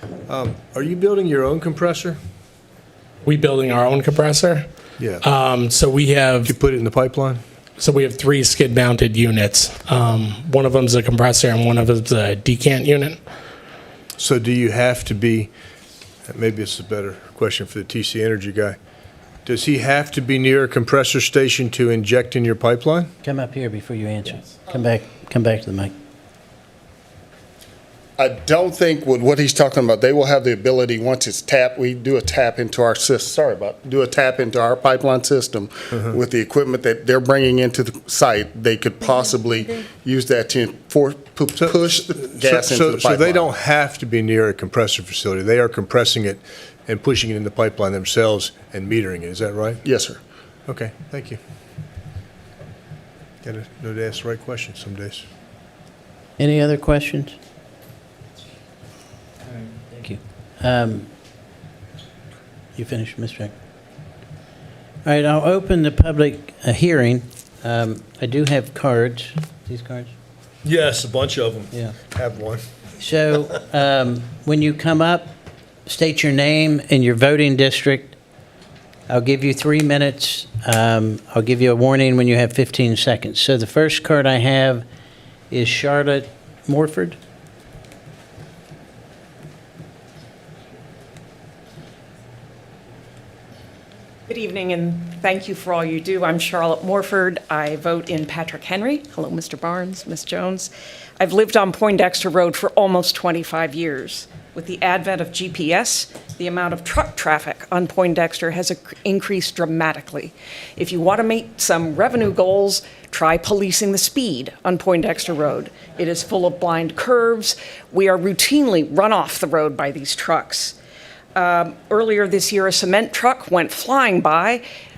Um, Are you building your own compressor? We building our own compressor. Yeah. Um, so we have You put it in the pipeline? so we have three skid mounted units. Um, one of them's a compressor and one of them's a decant unit. So do you have to be, maybe it's a better question for the TC Energy guy. Does he have to be near a compressor station to inject in your pipeline? Come up here before you answer. Come back, come back to the mic. I don't think with what he's talking about, they will have the ability, once it's tapped, we do a tap into our system, sorry about, do a tap into our pipeline system Mm-hmm. with the equipment that they're bringing into the site, they could possibly use that to for, pu- So- push the gas So- into the so- So they pipeline. don't have to be near a compressor facility. They are compressing it and pushing it in the pipeline themselves and metering it. Is that right? Yes, sir. Okay, thank you. Got to know to ask the right questions some days. Any other questions? Thank you. Um, You finished, Mr. Jack? All right, I'll open the public uh, hearing. Um, I do have cards, these cards. Yes, a bunch of them. Yeah. Have one. So um, when you come up, state your name and your voting district. I'll give you three minutes. Um, I'll give you a warning when you have 15 seconds. So the first card I have is Charlotte Morford. Good evening, and thank you for all you do. I'm Charlotte Morford. I vote in Patrick Henry. Hello, Mr. Barnes, Ms. Jones. I've lived on Poindexter Road for almost 25 years. With the advent of GPS, the amount of truck traffic on Poindexter has ac- increased dramatically. If you want to meet some revenue goals, try policing the speed on Poindexter Road. It is full of blind curves. We are routinely run off the road by these trucks. Um, earlier this year, a cement truck went flying by.